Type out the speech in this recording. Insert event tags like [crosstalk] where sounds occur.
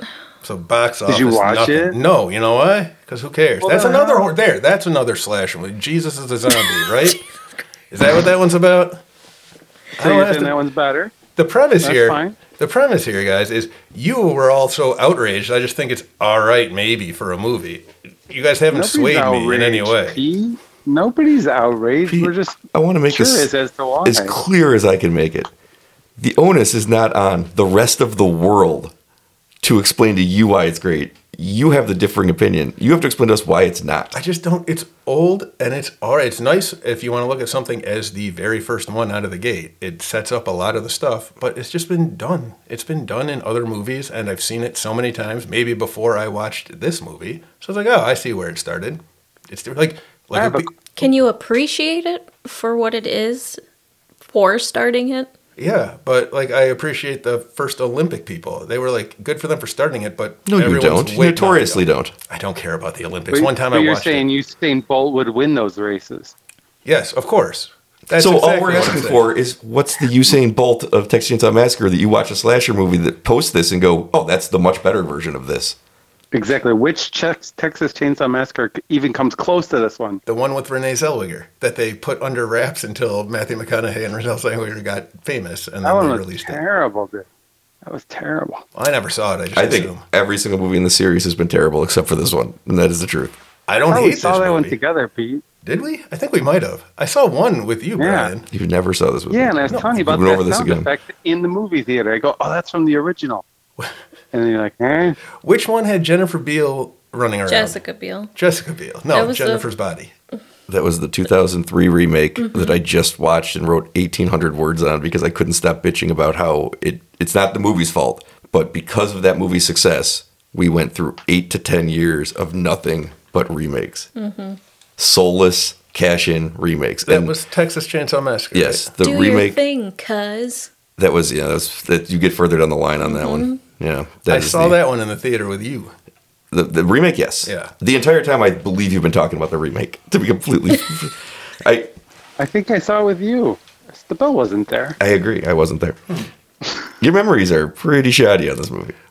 So box office. you watch nothing. it? No, you know why? Because who cares? that's another hor- there. That's another slasher movie. Jesus is a zombie, [laughs] right? Is that what that one's about? I so you're don't have saying to- that one's better? the premise That's here. fine. The premise here, guys, is you were all so outraged. I just think it's all right, maybe for a movie. You guys haven't swayed me in any way. Pete. Nobody's outraged. We're just I want to make curious this as to why. as clear as I can make it. The onus is not on the rest of the world to explain to you why it's great. You have the differing opinion. You have to explain to us why it's not. I just don't. It's old and it's all right. It's nice if you want to look at something as the very first one out of the gate. It sets up a lot of the stuff, but it's just been done. It's been done in other movies, and I've seen it so many times. Maybe before I watched this movie, so I was like, oh, I see where it started. It's like I like have a a- pe- Can you appreciate it for what it is for starting it? Yeah, but like I appreciate the first Olympic people. They were like good for them for starting it, but no, you everyone's don't. You way- no, notoriously I don't. don't. I don't care about the Olympics. But- One time but I you're watched. saying it. you saying Bolt would win those races. Yes, of course. That's so exactly all we're what I'm asking saying. for is what's the Usain Bolt of Texas Chainsaw Massacre that you watch a slasher movie that posts this and go, oh, that's the much better version of this. Exactly. Which Chex, Texas Chainsaw Massacre c- even comes close to this one? The one with Renee Zellweger that they put under wraps until Matthew McConaughey and Renee Zellweger got famous and That then one they was released it. terrible, dude. That was terrible. I never saw it. I just I think assume. every single movie in the series has been terrible except for this one, and that is the truth. I don't Oh, hate we saw this that one movie. together, Pete. Did we? I think we might have. I saw one with you, Yeah. Brian. You never saw this movie. Yeah, and I was telling you about we went that over this sound again. effect in the movie theater. I go, oh, that's from the [laughs] original. and you're like, eh? Which one had Jennifer Beal running around? Jessica Biel. Jessica Biel. That No, was the- Jennifer's body. that was the 2003 remake Mm-hmm. that I just watched and wrote 1,800 words on because I couldn't stop bitching about how it. It's not the movie's fault, but because of that movie's success, we went through eight to ten years of nothing but remakes, Mm-hmm. soulless cash-in remakes. That was Texas Chainsaw Massacre. right? yes, the Do your remake thing, cuz. that was yeah, that, was, that you get further down the line on that one. Mm-hmm. Yeah, that I is saw the- that one in the theater with you. The, the remake, yes. Yeah. The entire time, I believe you've been talking about the remake. To be [laughs] completely, I I think I saw it with you. The bill wasn't there. I agree. I wasn't there. Your memories are pretty shoddy on this movie.